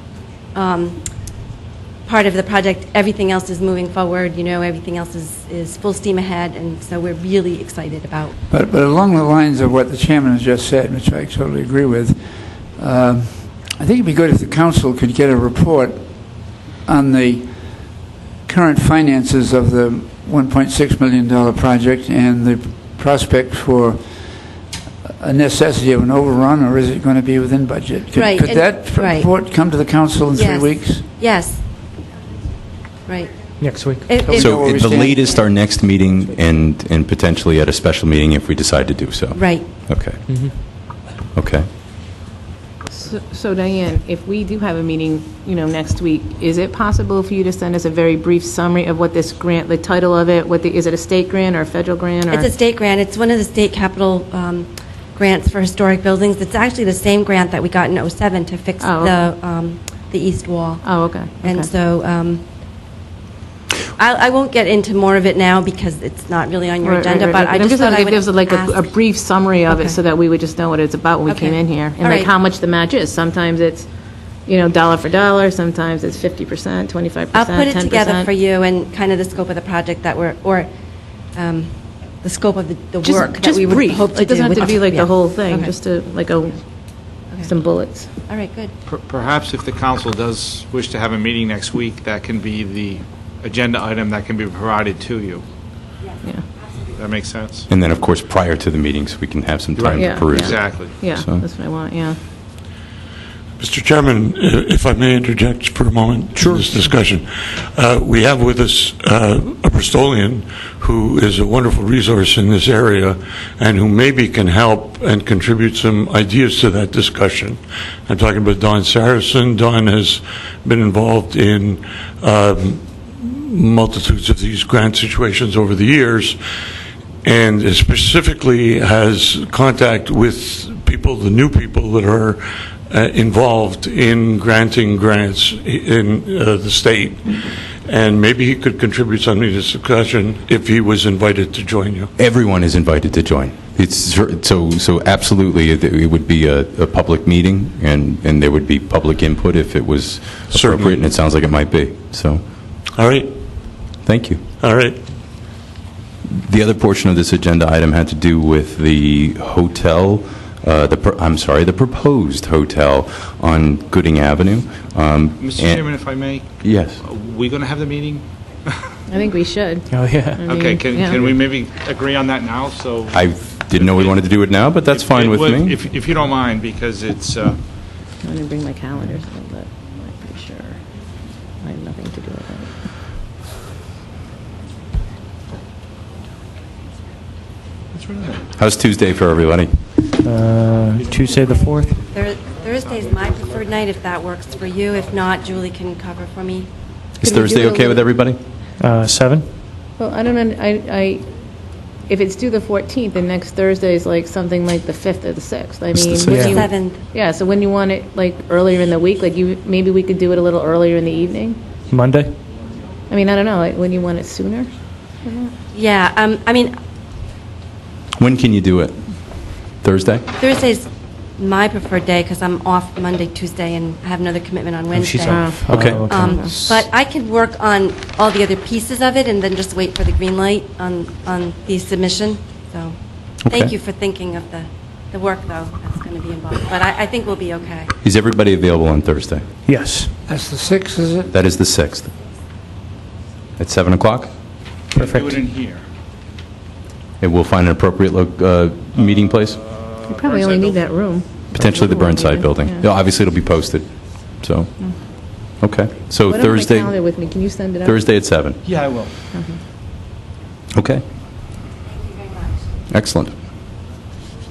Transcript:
um, part of the project, everything else is moving forward, you know, everything else is, is full steam ahead, and so we're really excited about But, but along the lines of what the chairman has just said, which I totally agree with, um, I think it'd be good if the council could get a report on the current finances of the $1.6 million project and the prospect for a necessity of an overrun, or is it going to be within budget? Could- Right, Could and- that right. report come to the council in three Yes. weeks? Yes. Right. next week. It- it- know So where we at the stand. latest, our next meeting, and, and potentially at a special meeting if we decide to do so. Right. Okay. Mm-hmm. Okay. So- So Diane, if we do have a meeting, you know, next week, is it possible for you to send us a very brief summary of what this grant, the title of it, what the, is it a state grant or a federal grant or? It's a state grant. It's one of the state capital um, grants for historic buildings. It's actually the same grant that we got in '07 to fix Oh, the, um, the east wall. Oh, okay, And okay. so, um, I, I won't get into more of it now because it's not really on your Right, right, agenda, right, but right. I I'm just thought I wondering would If there's like a- a ask- brief summary of Okay. it so that we would just know what it's about when we Okay. came in here. All And like right. how much the match is. Sometimes it's, you know, dollar for dollar, sometimes it's 50%, 25%, 10%. I'll put it together for you and kind of the scope of the project that we're, or um, the scope of the the Just- work that just we would brief. hope to do. It doesn't have with- to be like Yeah. the whole thing, Okay. just to, like a, some bullets. All right, good. Per- Perhaps if the council does wish to have a meeting next week, that can be the agenda item that can be provided to you. Yeah. That makes sense? And then, of course, prior to the meetings, we can have some time Right. to Yeah, peruse. it. Exactly. Yeah, So- that's what I want, yeah. Mr. Chairman, i- if I may interject for a moment? Sure. This discussion. Uh, We have with us uh, a Bristolian who is a wonderful resource in this area and who maybe can help and contribute some ideas to that discussion. I'm talking about Don Saracen. Don has been involved in um, multitudes of these grant situations over the years, and specifically has contact with people, the new people that are uh, involved in granting grants i- in uh, the state. And maybe he could contribute something to this discussion if he was invited to join you. Everyone is invited to join. It's, so, so absolutely, it- it would be a, a public meeting, and, and there would be public input if it was appropriate, Certainly. and it sounds like it might be. So, All right, thank you. all right. The other portion of this agenda item had to do with the hotel, uh, the, pro- I'm sorry, the proposed hotel on Gooding Avenue. Um, Mr. and- Chairman, if I may, Yes. are we going to have the meeting? I think we should. Oh, yeah. Okay, can, yeah. can we maybe agree on that now, so? I didn't know we wanted to do it now, but that's It fine with would- me. If, if you don't mind, because it's, uh, I didn't bring my calendar, so but I'm pretty sure I have nothing to do with it. How's Tuesday for everybody? Mm. Uh, Tuesday, the 4th? Thur- Thursday's my preferred night, if that works for you. If not, Julie can cover for me. Is Can we Thursday do a okay with little- everybody? Uh, 7? Well, I don't, un- I, I, if it's due the 14th, then next Thursday is like something like the 5th or the 6th. I It's the mean, sixth. when Yeah. you- Seventh. Yeah, so when you want it, like, earlier in the week, like, you, maybe we could do it a little earlier in the evening? Monday? I mean, I don't know, like, when you want it sooner? Yeah, um, I mean, When can you do it? Thursday? Thursday's my preferred day because I'm off Monday, Tuesday, and I have another commitment on Oh, She's Wednesday. off. Okay. Oh, Um, But I could work on all the other pieces of it and then just wait for the green light on, on the submission. So, thank Okay. you for thinking of the, the work, though, that's going to be involved. But I, I think we'll be okay. Is everybody available on Thursday? Yes. That's the 6th, is it? That is the 6th. At 7 o'clock? do it Perfect. in here. And we'll find an appropriate lo- uh, meeting place, You probably only need that room. potentially the Burnside Building. Yeah. Obviously, it'll be posted, so, okay. So What about my Thursday, calendar with me? Can you send it out? Thursday at 7? Yeah, I will. Okay. Excellent.